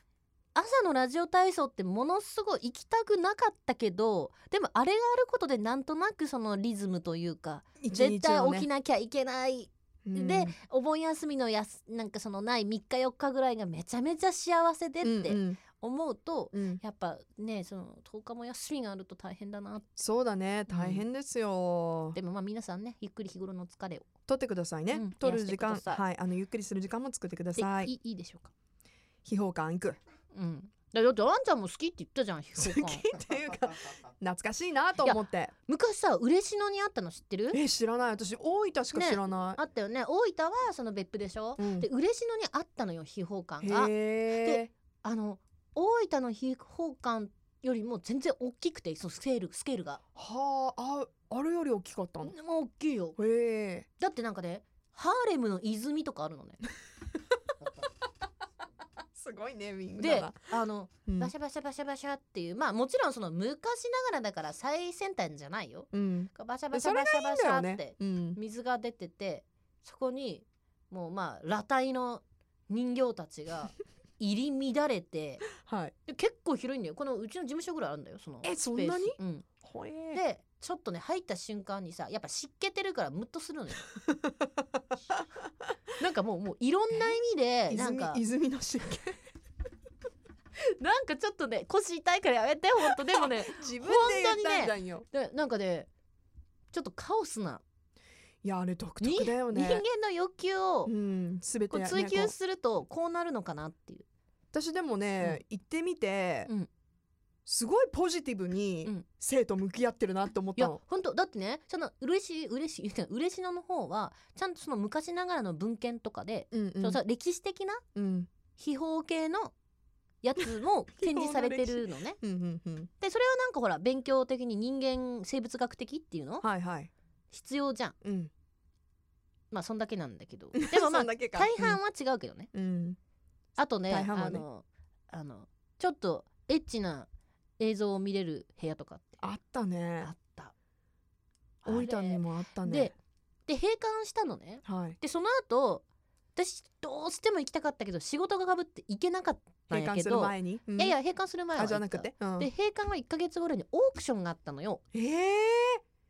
朝のラジオ体操ってものすごい行きたくなかったけどでもあれがあることでなんとなくそのリズムというか、一絶日を対ね起きなきゃいけないうんでお盆休みのやすなんかそのない3日4日ぐらいがめちゃめちゃ幸せでっうてん思うと、うんうんやっぱねその10日も休みがあると大変だなそうだね大変ですよ、でもまあ皆さんねゆっくり日頃の疲れを取ってくださいね、うん取る時間癒してくださはいあのゆっくりする時間も作ってくだでさいいいいでしょうか秘宝館行くうんだだってあんちゃんも好きって言ったじゃん秘宝好館きっていう か懐かしいなと思って昔さ嬉野にあったの知ってるえ知らない私大分しか知らなあったよね大分はその別府でしょい、、うんで嬉野にあったのよ秘宝館がへえあの大分の秘宝館よりも全然大きくてそのスケールスケールがはあああれより大きかったのもう大きいよへえだってなんかねハーレムの泉とかあるのねすごいネーミンであのうんバシャバシャバシャバシャっていうまあもちろんその昔ながらだから最先端じゃないようん、バシャバシそャれがバいシャいんバだシャよねって、うん、水が出ててそこにもうまあ裸体の人形たち が入り乱れてはいで結構広いんだよこのうちの事務所ぐらいあるんだよそのえスペーそんスなにうん、ほえでちょっとね入った瞬間にさやっぱ湿気てるからムッと するのよなんかもうもういろんな意味でなん泉か泉の湿 気なんかちょっとね腰痛いからやめてほんとでもね自分で言ったんだよ、でなんかねちょっとカオスないやあれ独特だよ人ね間の欲求をうん、すべてこうね追こ求うするとこうなるのかなっていう。私でもね、行ってみて、うんすごいポジティブうにん生徒向き合ってるなって思っいたやの、本当だってねその嬉しい嬉しい 言って嬉しのの方はちゃんとその昔ながらの文献とかで、うんうんそのさ歴史的なうん秘宝系のやつ も展示されてるのね。うんうんうんでそれはなんかほら勉強的に人間生物学的っていうのはいはい必要じゃん。うんまあそんだけなんだ けど。でもまそあんだけか大半は違うけどね。うんあとね大半はあねのあのちょっとエッチな映像を見れる部屋とかってああったねった大分にももあったねでで閉館したのねはいでその後私どうしても行きたかったけど仕事がかぶって行けなかった閉んや館けするど前に、うんいやいや閉館する前はあ行っじたゃなくて、うんで閉館が1か月後ぐらいにオークションがあったのよえー、